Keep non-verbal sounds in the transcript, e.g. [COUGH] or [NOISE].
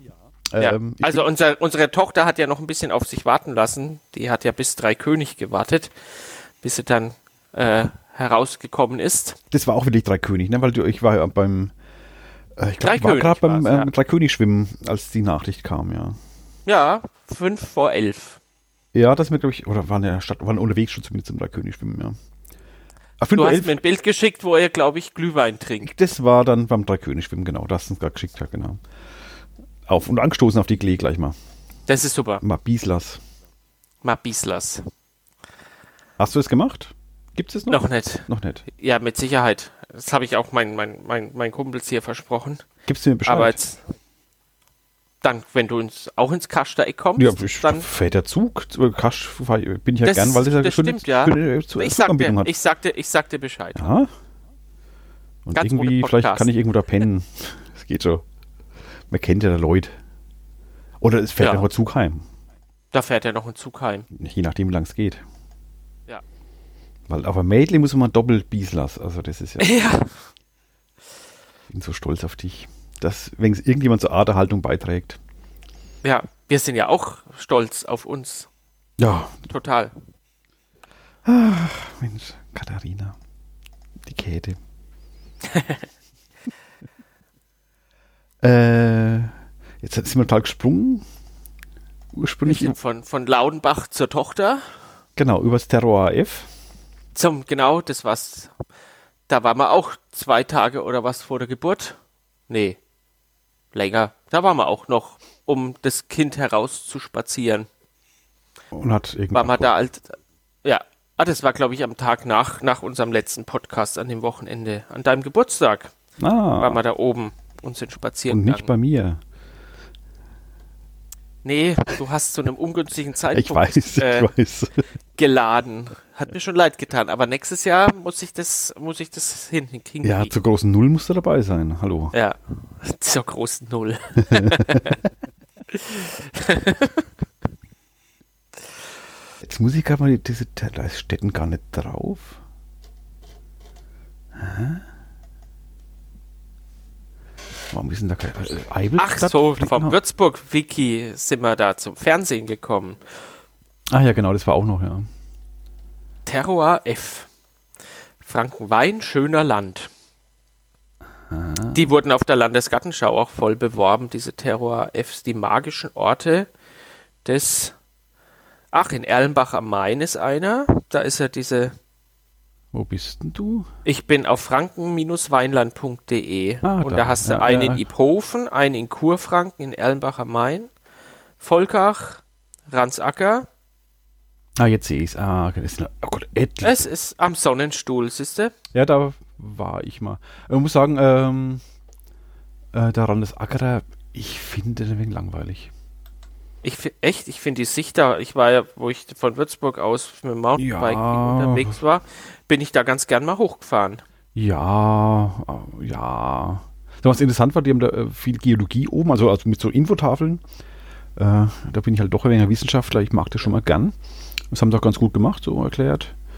Ja. Ähm, ich also unser, unsere Tochter hat ja noch ein bisschen auf sich warten lassen. Die hat ja bis drei König gewartet, bis sie dann äh, herausgekommen ist. Das war auch wirklich Dreikönig, ne? Weil du, ich war ja beim äh, ich glaub, ich war Dreikönig gerade beim war's, ja. ähm, Dreikönig-Schwimmen, als die Nachricht kam, ja. Ja, fünf vor elf. Ja, das mit, glaube ich, oder waren in der Stadt, waren unterwegs schon zumindest im Dreikönig-Schwimmen, ja. Ach, Du hast 5.11 mir ein Bild geschickt, wo er, glaube ich, Glühwein trinkt. das war dann beim Dreikönig-Schwimmen, genau. Das hast du uns gerade geschickt, ja, genau. Auf und angestoßen auf die Klee gleich mal. Das ist super. Mal Bieslas. Mal Bieslas. Hast du es gemacht? Gibt es noch? Noch nicht. Noch nicht. Ja, mit Sicherheit. Das habe ich auch meinen mein, mein, mein Kumpels hier versprochen. Gibst du mir Bescheid? Aber jetzt, dann, wenn du ins, auch ins Kastereck kommst, ja, ich, dann fährt der Zug. zu- Kasch, fahr ich- bin ich ja Das- gern, weil das ja das schöne- stimmt, ja. schöne äh, Zu- ich sag, Zuganbindung dir, hat. ich, sag dir, ich sag dir Bescheid. Ja. Und Ganz ohne irgendwie, Podcast. vielleicht kann ich irgendwo da [LAUGHS] pennen. Das geht schon. Man kennt ja da Leute. Oder es fährt Ja. einfach ein Zug heim. Da fährt ja noch ein Zug heim. Je nachdem, wie lang es geht. Ja. Weil auf der Mädli muss man doppelt Bies lassen. Also das [LAUGHS] ist [LAUGHS] ja, ich Ja, bin so stolz auf dich. Dass, wenn es irgendjemand zur Aderhaltung beiträgt. ja, wir sind ja auch stolz auf uns. Ja, Total. Mensch, Katharina. Die Käthe. [LAUGHS] äh, jetzt sind wir total gesprungen. Ursprünglich, Von, von Laudenbach zur Tochter. genau, übers Terror AF. Zum, genau, das war's. Da waren wir auch zwei Tage oder was vor der Geburt. Nee, länger. Da waren wir auch noch, um das Kind herauszuspazieren. Und hat irgendwie. War mal da alt. Ja. Ah, das war, glaube ich, am Tag nach, nach unserem letzten Podcast an dem Wochenende. An deinem Geburtstag Ah, waren wir da oben und sind spazieren und nicht gegangen. bei mir. Nee, du hast zu einem ungünstigen [LAUGHS] Ich Zeitpunkt weiß, ich äh, weiß. [LAUGHS] geladen. Hat mir schon leid getan. Aber nächstes Jahr muss ich das, muss ich das hin, hinkriegen. Ja, zur großen Null musst du dabei sein. Hallo. ja. [LAUGHS] Zur großen Null. Jetzt muss ich gerade mal die- diese Te- da ist Städten gar nicht drauf. Hä? Warum ist denn da kein äh, Ach Eibelstadt? so, Flickenau- vom Würzburg-Wiki sind wir da zum Fernsehen gekommen. Ah ja, genau, das war auch noch, ja. Terroir F. Frankenwein, schöner Land. Die wurden auf der Landesgartenschau auch voll beworben, diese Terroir Fs, die magischen Orte des. Ach, in Erlenbach am Main ist einer. Da ist ja diese. Wo bist denn du? Ich bin auf franken-weinland.de Ah, und da. da hast du Ja, einen ja. in Iphofen, einen in Kurfranken, in Erlenbach am Main, Volkach, Ransacker. Ah, jetzt sehe ich es. Ah, okay, das sind, oh Gott, etliche. Es ist am Sonnenstuhl, siehste? Ja, da war ich mal. Ich muss sagen, ähm, äh, daran das Ackerer, ich finde den ein wenig langweilig. Ich fi- echt, ich finde die Sicht da, ich war ja, wo ich von Würzburg aus mit dem Mountainbike Ja. unterwegs war, bin ich da ganz gern mal hochgefahren. Ja, äh, ja. So, Was interessant war, die haben da äh, viel Geologie oben, also, also mit so Infotafeln. Äh, da bin ich halt doch ein wenig ein Wissenschaftler, ich mag das schon mal gern. Das haben sie auch ganz gut gemacht, so erklärt.